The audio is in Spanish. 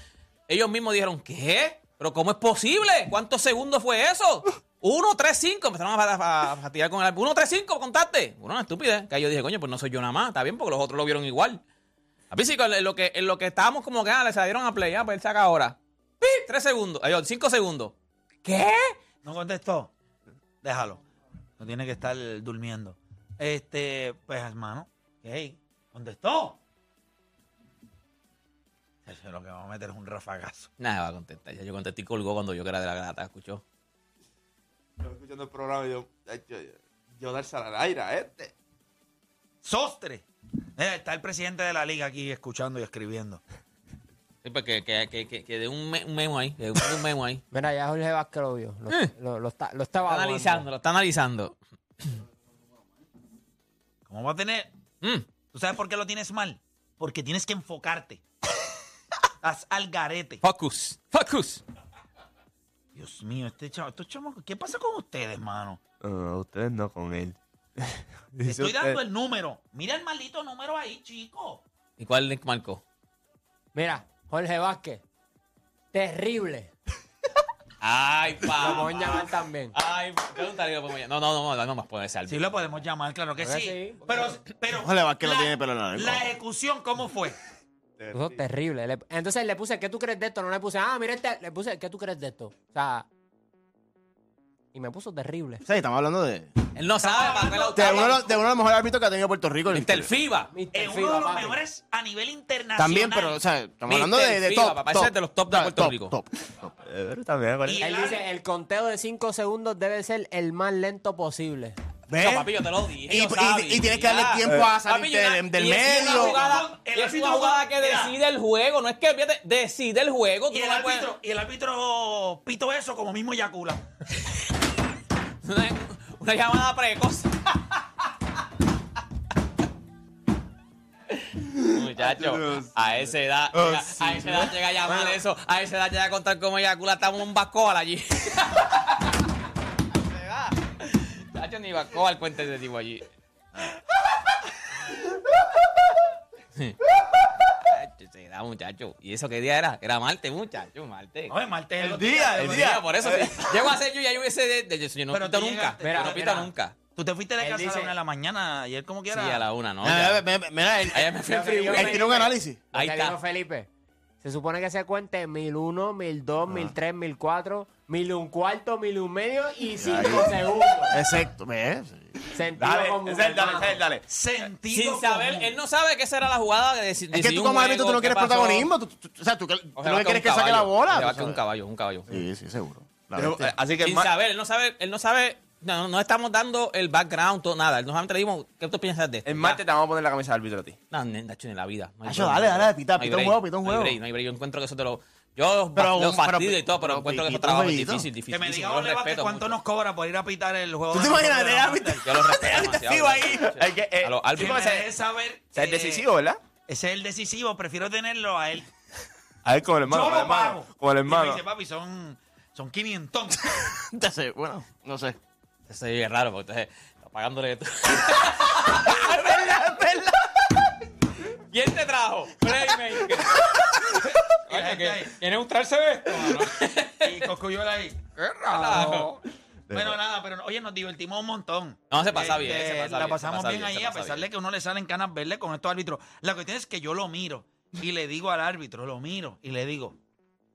Ellos mismos dijeron, ¿qué? ¿Pero cómo es posible? ¿Cuántos segundos fue eso? Uno, tres, cinco. Empezaron a, fatigar con el árbitro. Uno, tres, cinco, contaste. Una estupidez. Que yo dije, coño, pues no soy yo nada más. Está bien, porque los otros lo vieron igual. A mí sí, en lo que, en lo que estábamos como que, ah, le salieron a play, ah, pues él saca ahora. ¡Pi! Tres segundos. Ay, cinco segundos. ¿Qué? ¿No contestó? Déjalo. No tiene que estar durmiendo. Este, pues, hermano. ¿Qué? ¿Contestó? Eso es lo que vamos a meter es un rafagazo. Nada, va a contestar. Ya yo contesté y colgó cuando yo que era de la gata, escuchó. Yo escuchando el programa y yo, yo, yo, yo dársela al aire a este. ¡Sostre! Eh, está el presidente de la liga aquí escuchando y escribiendo. Sí, pues que, que, que, que, que de un, me- un memo ahí, que de un memo ahí. Mira, ya Jorge Vázquez lo vio. Lo, Eh. lo, lo está, lo está Está evaluando. analizando, lo está analizando. ¿Cómo va a tener? Mm. ¿Tú sabes por qué lo tienes mal? Porque tienes que enfocarte. Haz al garete. Focus, focus. Dios mío, este chavo, estos chamacos, ¿qué pasa con ustedes, mano? No, no, ustedes no con él. Te estoy usted- dando el número. Mira el maldito número ahí, chico. ¿Y cuál le marcó? Mira, Jorge Vázquez. Terrible. Ay, Lo pueden llamar también. Ay, pregúntale, lo podemos llamar. No, no, no, no más puede ser. Sí lo podemos llamar, claro que que sí. Pero, pero Ojalá Vázquez lo la- tiene pelo en la lengua. La ejecución, ¿cómo fue? Puso terrible. Le- entonces le puse, ¿qué tú crees de esto? No le puse, ah, mira este. Le puse, ¿qué tú crees de esto? O sea. Y me puso terrible. Sí, estamos hablando de, Él no sabe lo de, uno, de los- de uno de los mejores árbitros que ha tenido Puerto Rico. el- Mr. FIBA. Mr. Es FIBA, uno de los papi. mejores a nivel internacional. También, pero, o sea, estamos Mr. hablando de, de FIBA, top. papá, top, ese es de los top de Puerto top, Rico. top, top. Eh, pero también, ¿cuál es? Y- Él dice, el conteo de 5 segundos debe ser el más lento posible. ¿Ves? No, papi, yo te lo dije. Y- yo y- sabía. y tienes que darle tiempo a salir del- del y es una medio. jugada- El es árbitro- una jugada que mira. decide el juego. No es que decide el juego. Tú Y el, no me puedes- árbitro, y el árbitro pito eso como mismo Yacula. Una, una llamada precoz. Muchacho, a esa edad, Oh, llega- sí. a esa edad llega a llamar eso, a esa edad llega a contar cómo eyacula estamos un bascoal allí. Ni cuenta ese tipo allí. Chacho, esa edad, muchacho. ¿Y eso qué día era? Era martes, muchacho, martes. No, es martes. El día, el día. por eso sí. Llego a ser yo y ya yo hubiese de, de- yo no Pero pito nunca. Mira, no pito nunca. Tú te fuiste de Él casa a la una de la mañana, ayer como Sí, quiera. a la una, ¿no? Mira, mira, mira, él, me fui al tiene un análisis. Ahí está. Felipe. Se supone que se cuente 1001, 1002, 1003, 1004, 1001 cuarto, 1001 medio y 5 segundos. Exacto, ¿ves? Sentido Dale, común, es el dale, hermano. es el dale. Sentido Sin saber, común. él no sabe que esa era la jugada de decir. Es que tú como árbitro tú no quieres protagonismo. tú- tú- o sea, tú, que- tú lo que quieres es que saque la bola. Tú un caballo, un caballo. Sí, sí, seguro. La Pero, bestia. eh, así que Sin ma- saber, él no sabe, él no sabe. No, no, no estamos dando el background, todo, nada. Él le dimos, ¿qué tú piensas de esto? el martes te vamos a poner la camisa de árbitro a ti. No, Nacho, ni en la vida. No hay Nacho, break. dale, dale, pita, No hay pita un juego, pita un no hay juego. break, No hay break. Yo encuentro que eso te lo. Yo los, Pero los un- pero- fastidio y todo, pero pero encuentro que eso un trabajo es difícil, difícil. Que me diga respeto cuánto mucho. nos cobra por ir a pitar el juego. ¿Tú de te nosotros imaginas de la? Yo los respeto ahí. Hay que, eh, A los Que árbitros. me ese- deje saber. es el eh, decisivo, ¿verdad? Ese es el decisivo. Prefiero tenerlo a él. A ver, con el hermano, Yo con el lo hermano. pago. Con el Y me hermano. dice, papi, son, son 500. Ya sé, bueno, no sé. Eso es raro, porque entonces está pagándole tú. Es verdad, es verdad. ¿Quién te trajo? Playmaker. Oye, que ¿Quiere gustarse esto? mano? y Coscuyola ahí. ¡Qué raro! Bueno, nada, pero oye, nos divertimos un montón. No, se pasa Eh, bien, eh, se pasa la pasamos bien, bien, ahí, a pesar de que a uno le salen canas verdes con estos árbitros. La cuestión es que yo lo miro y le digo al árbitro, lo miro y le digo,